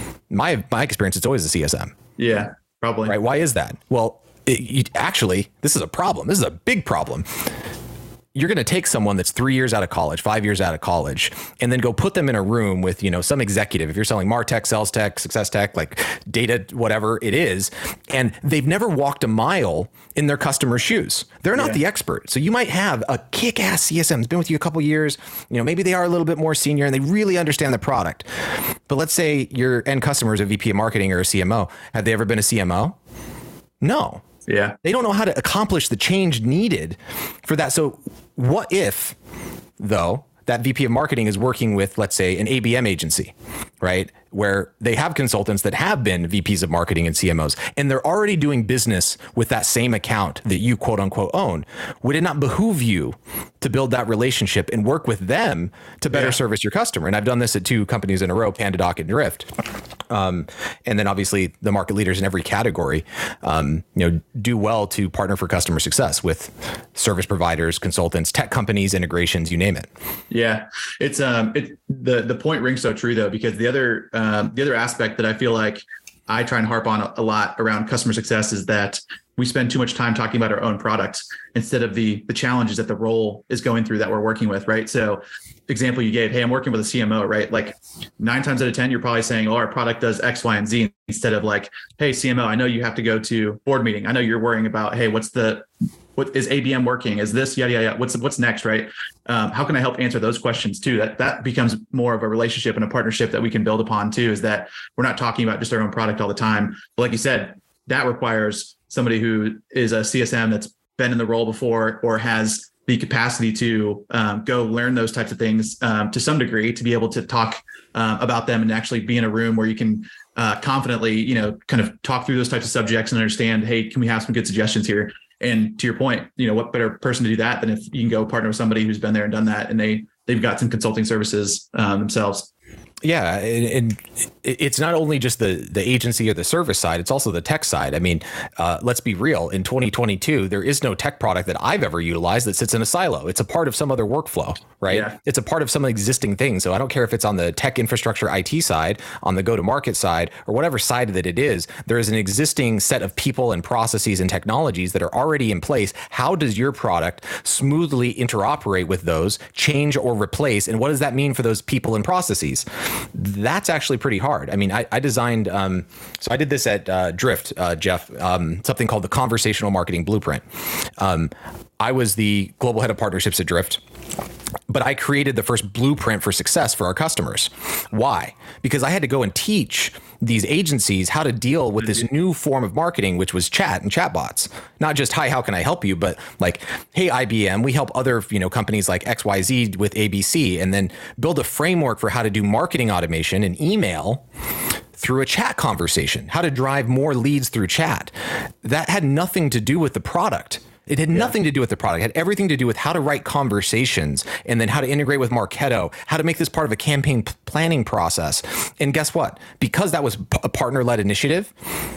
My my experience, it's always the CSM. Yeah, probably. Right? Why is that? Well, it, you, actually, this is a problem. This is a big problem. You're going to take someone that's three years out of college, five years out of college, and then go put them in a room with you know some executive. If you're selling Martech, Sales Tech, Success Tech, like data, whatever it is, and they've never walked a mile in their customer's shoes. They're not Yeah. the expert. So you might have a kick-ass CSM that's been with you a couple years. You know, maybe they are a little bit more senior and they really understand the product. But let's say your end customer is a VP of marketing or a CMO. Have they ever been a CMO? No. Yeah. They don't know how to accomplish the change needed for that. So, what if, though, that VP of marketing is working with, let's say, an ABM agency, right? Where they have consultants that have been VPs of marketing and CMOs, and they're already doing business with that same account that you quote unquote own. Would it not behoove you to build that relationship and work with them to better Yeah. service your customer? And I've done this at two companies in a row, PandaDoc and Drift. Um, and then obviously the market leaders in every category, um, you know, do well to partner for customer success with service providers, consultants, tech companies, integrations, you name it. Yeah, it's um, it the the point rings so true though because the other um, the other aspect that I feel like I try and harp on a, a lot around customer success is that we spend too much time talking about our own products instead of the the challenges that the role is going through that we're working with, right? So, example you gave, hey, I'm working with a CMO, right? Like nine times out of ten, you're probably saying, oh, our product does X, Y, and Z, instead of like, hey, CMO, I know you have to go to board meeting. I know you're worrying about, hey, what's the what is ABM working? Is this yada yada? yada. What's what's next, right? Um, how can I help answer those questions too? That that becomes more of a relationship and a partnership that we can build upon too. Is that we're not talking about just our own product all the time, but like you said, that requires somebody who is a CSM that's been in the role before or has the capacity to um, go learn those types of things um, to some degree to be able to talk uh, about them and actually be in a room where you can uh, confidently, you know, kind of talk through those types of subjects and understand, hey, can we have some good suggestions here? And to your point, you know, what better person to do that than if you can go partner with somebody who's been there and done that, and they they've got some consulting services um, themselves. Yeah, and, and, it's not only just the the agency or the service side; it's also the tech side. I mean, uh, let's be real. In 2022, there is no tech product that I've ever utilized that sits in a silo. It's a part of some other workflow, right? Yeah. It's a part of some existing thing. So I don't care if it's on the tech infrastructure IT side, on the go to market side, or whatever side that it is. There is an existing set of people and processes and technologies that are already in place. How does your product smoothly interoperate with those, change or replace, and what does that mean for those people and processes? That's actually pretty hard. I mean, I, I designed, um, so I did this at uh, Drift, uh, Jeff, um, something called the Conversational Marketing Blueprint. Um, I was the global head of partnerships at Drift but I created the first blueprint for success for our customers. Why? Because I had to go and teach these agencies how to deal with this new form of marketing, which was chat and chatbots. Not just hi, how can I help you, but like, hey, IBM, we help other you know companies like XYZ with ABC, and then build a framework for how to do marketing automation and email through a chat conversation, how to drive more leads through chat. That had nothing to do with the product. It had yeah. nothing to do with the product. It had everything to do with how to write conversations and then how to integrate with Marketo, how to make this part of a campaign planning process. And guess what? Because that was a partner led initiative